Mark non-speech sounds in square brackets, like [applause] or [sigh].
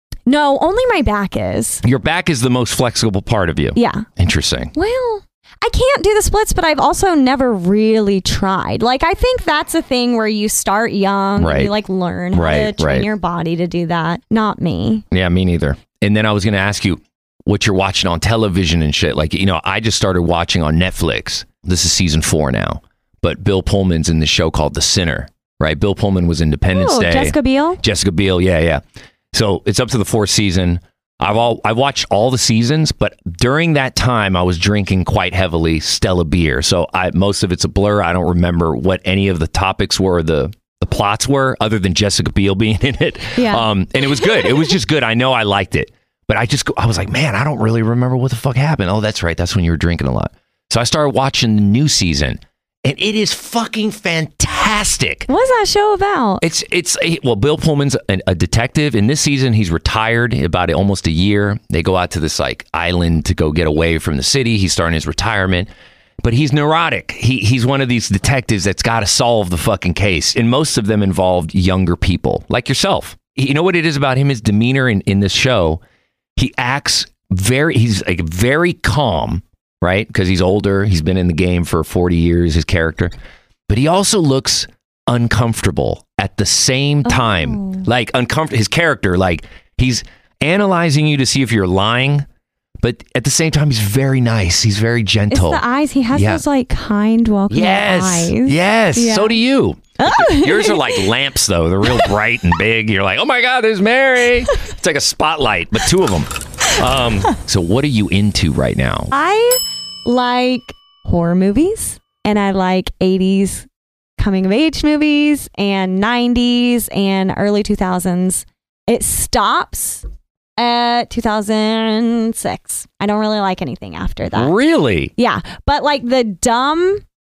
No, only my back is. Your back is the most flexible part of you. Yeah. Interesting. Well, I can't do the splits, but I've also never really tried. Like, I think that's a thing where you start young, Right. and you like learn how to Right, train right. your body to do that. Not me. Yeah, me neither. And then I was going to ask you what you're watching on television and shit. Like, you know, I just started watching on Netflix. This is season 4 now. But Bill Pullman's in the show called The Sinner, right? Bill Pullman was Independence Oh, Day. Jessica Biel. Jessica Biel. Yeah, yeah. So it's up to the fourth season. I've all I watched all the seasons, but during that time I was drinking quite heavily Stella beer. So I most of it's a blur. I don't remember what any of the topics were, or the the plots were, other than Jessica Biel [laughs] being in it. Yeah. Um, and it was good. It was just good. I know I liked it, but I just go- I was like, man, I don't really remember what the fuck happened. Oh, that's right. That's when you were drinking a lot. So I started watching the new season, and it is fucking fantastic. What's that show about? It's it's well, Bill Pullman's a, a detective. In this season, he's retired about almost a year. They go out to this like island to go get away from the city. He's starting his retirement, but he's neurotic. He he's one of these detectives that's got to solve the fucking case, and most of them involved younger people like yourself. You know what it is about him? His demeanor in in this show he acts very he's like very calm right because he's older he's been in the game for 40 years his character but he also looks uncomfortable at the same Oh. time like uncomfortable his character like he's analyzing you to see if you're lying but at the same time he's very nice he's very It's gentle the eyes. He has Yeah. those like kind, welcoming yes eyes. yes Yeah. Oh. so do you yours are like lamps though they're real bright and big you're like oh my god there's mary it's like a spotlight but two of them um, so what are you into right now I like horror movies and I like 80s coming of age movies and 90s and early 2000s. It stops at 2006. I don't really like anything after that. really Yeah, but like the dumb,